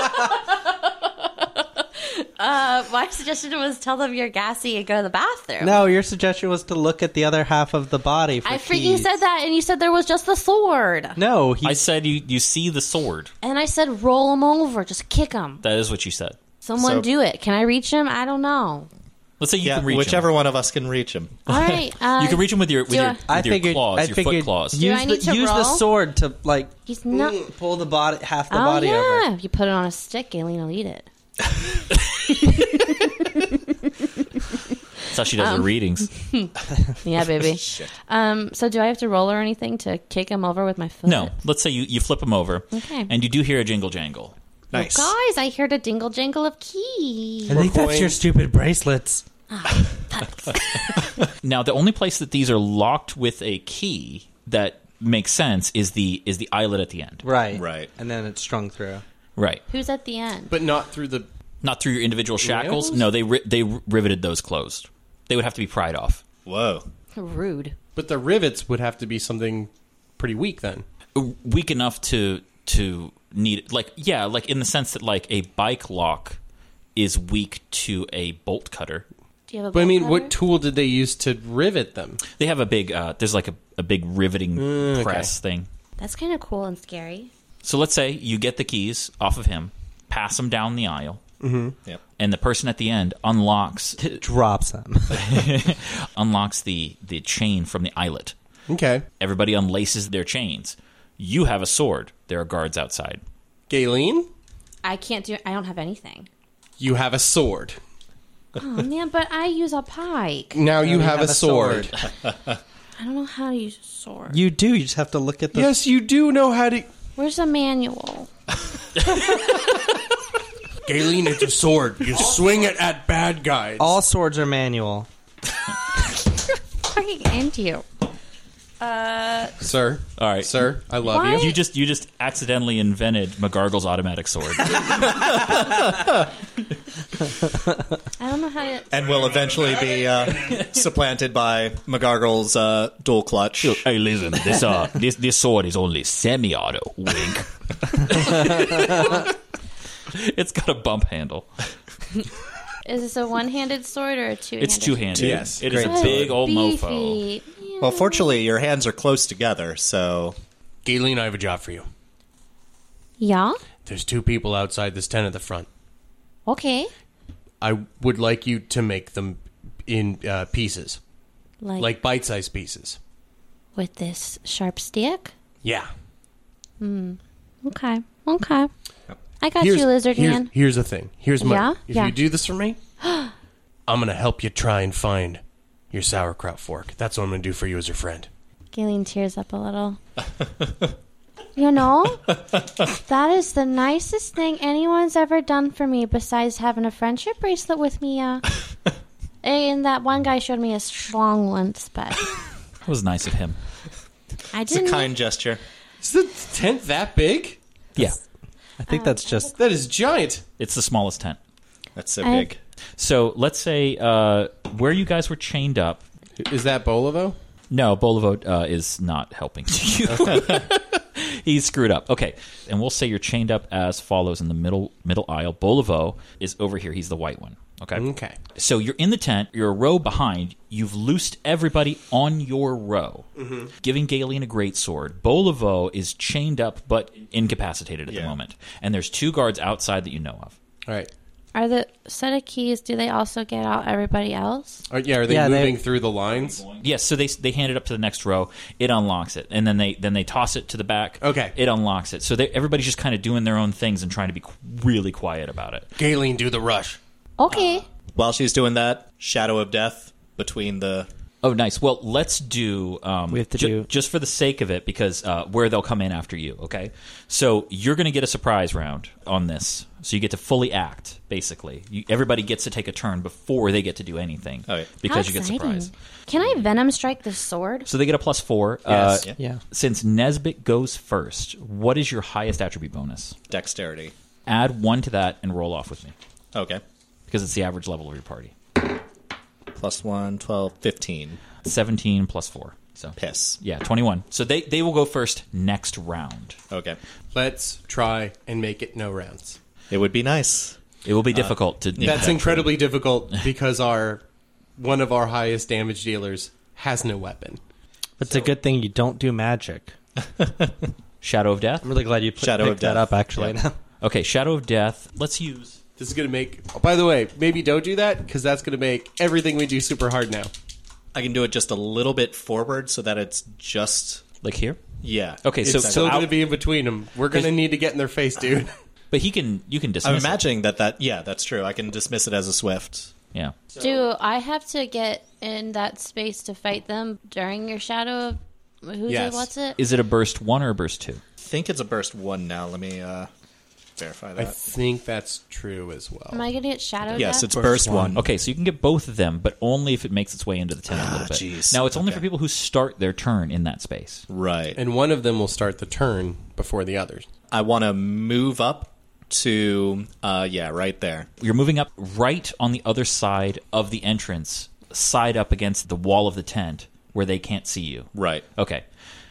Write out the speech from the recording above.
Uh, my suggestion was tell them you're gassy and go to the bathroom. No, your suggestion was to look at the other half of the body. For I keys. freaking said that, and you said there was just the sword. No, I said you, you see the sword. And I said roll him over, just kick him. That is what you said. Someone So- do it. Can I reach him? I don't know. Let's say you Yeah, can reach whichever him. one of us can reach him. All right. Uh, you can reach him with your with do your, I- with your claws, your foot claws. Do I Use, the, need to use the roll? sword to like He's not. pull Mm, the body half the oh body yeah, over. if you put it on a stick, Aileen will eat it. That's how she does her Um, readings. yeah, baby. Shit. Um. So do I have to roll or anything to kick him over with my foot? No, let's say you, you flip him over, Okay. and you do hear a jingle jangle. Nice. Oh, guys, I heard a dingle jangle of keys. stupid bracelets. now, the only place that these are locked with a key that makes sense is the is the eyelet at the end. Right. Right. And then it's strung through. Right. Who's at the end? But not through the Not through your individual shackles. Rails? No, they ri- they riveted those closed. They would have to be pried off. Whoa. Rude. But the rivets would have to be something pretty weak then. Weak enough to to need like yeah, like in the sense that like a bike lock is weak to a bolt cutter. Do you have a? But I bolt mean, cutter? what tool did they use to rivet them? They have a big uh there's like a, a big riveting Mm, okay. press thing. That's kind of cool and scary. So let's say you get the keys off of him, pass them down the aisle, Mm-hmm. Mhm. Yep. and the person at the end unlocks drops them, unlocks the the chain from the eyelet. Okay. Everybody unlaces their chains. You have a sword. There are guards outside. Galen, I can't do. I don't have anything. you have a sword. Oh man, but I use a pike. Now you we have, have a a sword. I don't know how to use a sword. You do. You just have to look at the. yes, you do know how to. Where's the manual? Galen, it's a sword. You swing it at bad guys. All swords are manual. Fucking end you. Uh, Sir. All right, sir, I love Why- you. You just you just accidentally invented McGargle's automatic sword. I don't know how to. And will eventually be uh, supplanted by McGargle's uh, dual clutch. hey, listen, this uh this this sword is only semi-auto. Wink. it's got a bump handle. Is this a one-handed sword or a two? It's two-handed. Yes. It is Great a big old sword. mofo. Beefy. Well, fortunately, your hands are close together, so. Galen, I have a job for you. Yeah. There's two people outside this tent at the front. Okay. I would like you to make them in uh, pieces, Like, like bite-sized pieces. with this sharp stick. Yeah. Hmm. Okay. Okay. I got you, lizard here's, man. Here's the thing. Here's my. Yeah? If Yeah. you do this for me, I'm gonna help you try and find your sauerkraut fork. That's what I'm gonna do for you as your friend. Galen tears up a little. you know, that is the nicest thing anyone's ever done for me besides having a friendship bracelet with me. Uh, and that one guy showed me a strong once, but That was nice of him. I It's Mm. a didn't. kind gesture. Is the tent that big? Yeah. I Oh. think that's just that is giant. It's the smallest tent. That's so I- big. So let's say uh, where you guys were chained up. Is that Bolivo? No, Bolivo uh, is not helping you. He's screwed up. Okay, and we'll say you're chained up as follows in the middle middle aisle. Bolivo is over here. He's the white one. Okay. Okay. So you're in the tent. You're a row behind. You've loosed everybody on your row, Mm-hmm. Mhm. giving Galen a great sword. Bolivo is chained up but incapacitated at the moment, and there's two guards outside that you know of. All right. Are the set of keys? Do they also get out everybody else? Are, yeah, are they Yeah, they- moving through the lines? Yes, so they they hand it up to the next row. It unlocks it, and then they then they toss it to the back. Okay, it unlocks it. So they, everybody's just kind of doing their own things and trying to be qu- really quiet about it. Galen, do the rush. Uh, Okay. While she's doing that, Shadow of Death between the. Oh, nice. Well, let's do. Um, we have to do just for the sake of it because uh, where they'll come in after you. Okay, so you're going to get a surprise round on this, so you get to fully act. Basically, you, everybody gets to take a turn before they get to do anything because you How get exciting. surprise. Can I venom strike this sword? So they get a plus four. Uh, Yes. Yeah. Yeah. Since Nesbit goes first, what is your highest attribute bonus? Dexterity. Add one to that and roll off with me. Okay. Because it's the average level of your party. Plus 1, 12, 15. 17 plus 4. So Piss. Yeah, 21. So they, they will go first next round. Okay. Let's try and make it no rounds. It would be nice. It will be Uh, difficult to. That's incredibly difficult because our one of our highest damage dealers has no weapon. It's a good thing you don't do magic. Shadow of Death. I'm really glad you pl- Shadow of picked that up. Death. Actually, Yeah. Okay, Shadow of Death. Let's use. This is gonna make. Oh, by the way, maybe don't do that because that's gonna make everything we do super hard now. I can do it just a little bit forward so that it's just. Like here? Yeah. Okay, so- Still out- gonna be in between them. We're gonna There's- need to get in their face, dude. But he can. You can I'm dismiss it. imagining that that. Yeah, that's true. I can dismiss it as a swift. Yeah. Do I have to get in that space to fight them during your shadow of who's Yes. it? What's it? Is it a burst 1 or a burst 2? I think it's a burst 1 now. Let me uh, verify I that. think that's true as well. Am I gonna get shadow? death? Okay, so you can get both of them, but only if it makes its way into the tent a little bit. jeez. Now, it's only for people who start their turn in that space. Right. And one of them will start the turn before the others. I want to move up to. Uh, yeah, right there. You're moving up right on the other side of the entrance, side up against the wall of the tent where they can't see you. Right. Okay.